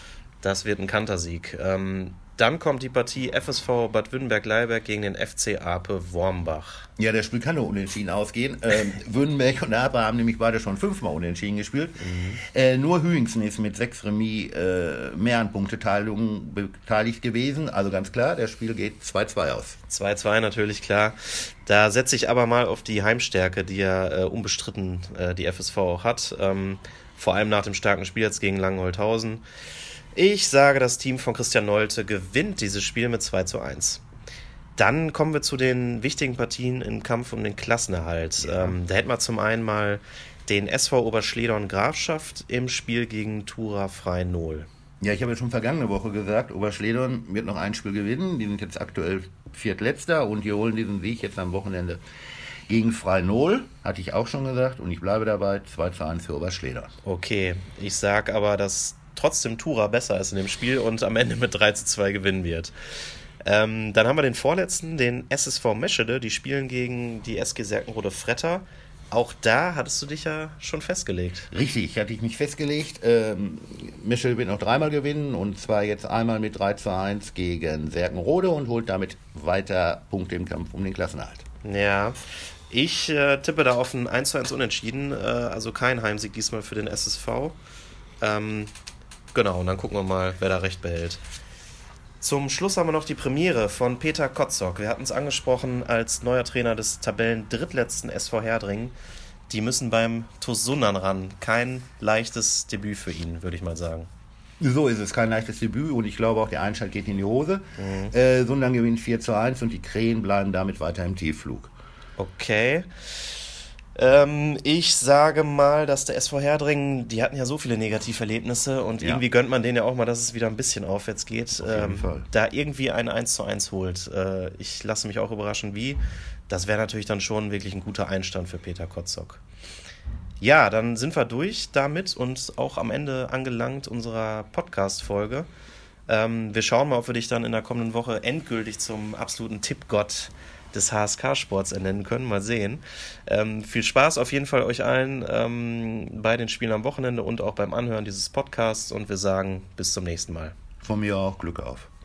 Das wird ein Kantersieg. Ähm, dann kommt die Partie FSV Bad Württemberg-Leiberg gegen den FC Ape Wormbach. Ja, der Spiel kann nur unentschieden ausgehen. Ähm, Württemberg und Ape haben nämlich beide schon fünfmal unentschieden gespielt. Mhm. Äh, nur Hüingsen ist mit sechs Remis äh, mehr an Punkteteilungen beteiligt gewesen. Also ganz klar, das Spiel geht 2-2 aus. 2-2 natürlich klar. Da setze ich aber mal auf die Heimstärke, die ja äh, unbestritten äh, die FSV auch hat. Ähm, vor allem nach dem starken Spiel jetzt gegen Langenholthausen. Ich sage, das Team von Christian Nolte gewinnt dieses Spiel mit 2 zu 1. Dann kommen wir zu den wichtigen Partien im Kampf um den Klassenerhalt. Ja. Ähm, da hätten wir zum einen mal den SV Oberschledern Grafschaft im Spiel gegen Tura Frei Null. Ja, ich habe ja schon vergangene Woche gesagt, Oberschledern wird noch ein Spiel gewinnen. Die sind jetzt aktuell Viertletzter und die holen diesen Sieg jetzt am Wochenende gegen Frei-Null, hatte ich auch schon gesagt, und ich bleibe dabei, 2 zu 1 für Oberschleder. Okay, ich sage aber, dass trotzdem Tura besser ist in dem Spiel und am Ende mit 3 zu 2 gewinnen wird. Ähm, dann haben wir den vorletzten, den SSV Meschede, die spielen gegen die SG Serkenrode Fretter. auch da hattest du dich ja schon festgelegt. Richtig, hatte ich mich festgelegt. Ähm, Michel wird noch dreimal gewinnen und zwar jetzt einmal mit 3 zu 1 gegen Serkenrode und holt damit weiter Punkte im Kampf um den Klassenerhalt. Ja, ich äh, tippe da auf ein 1 zu 1 Unentschieden, äh, also kein Heimsieg diesmal für den SSV. Ähm, genau, und dann gucken wir mal, wer da recht behält. Zum Schluss haben wir noch die Premiere von Peter Kotzok. Wir hatten es angesprochen als neuer Trainer des Tabellen-drittletzten SV Herdringen. Die müssen beim TuS Sundern ran. Kein leichtes Debüt für ihn, würde ich mal sagen. So ist es, kein leichtes Debüt und ich glaube auch der Einschalt geht in die Hose. Mhm. Äh, Sundern gewinnt 4 zu 1 und die Krähen bleiben damit weiter im Tiefflug. Okay. Ähm, ich sage mal, dass der SV Herdringen, die hatten ja so viele Negativerlebnisse und ja. irgendwie gönnt man denen ja auch mal, dass es wieder ein bisschen aufwärts geht. Auf ähm, da irgendwie ein 1 zu 1 holt. Äh, ich lasse mich auch überraschen, wie. Das wäre natürlich dann schon wirklich ein guter Einstand für Peter Kotzok. Ja, dann sind wir durch damit und auch am Ende angelangt unserer Podcast-Folge. Ähm, wir schauen mal, ob wir dich dann in der kommenden Woche endgültig zum absoluten Tippgott des HSK-Sports ernennen können. Mal sehen. Ähm, viel Spaß auf jeden Fall euch allen ähm, bei den Spielen am Wochenende und auch beim Anhören dieses Podcasts und wir sagen bis zum nächsten Mal. Von mir auch Glück auf.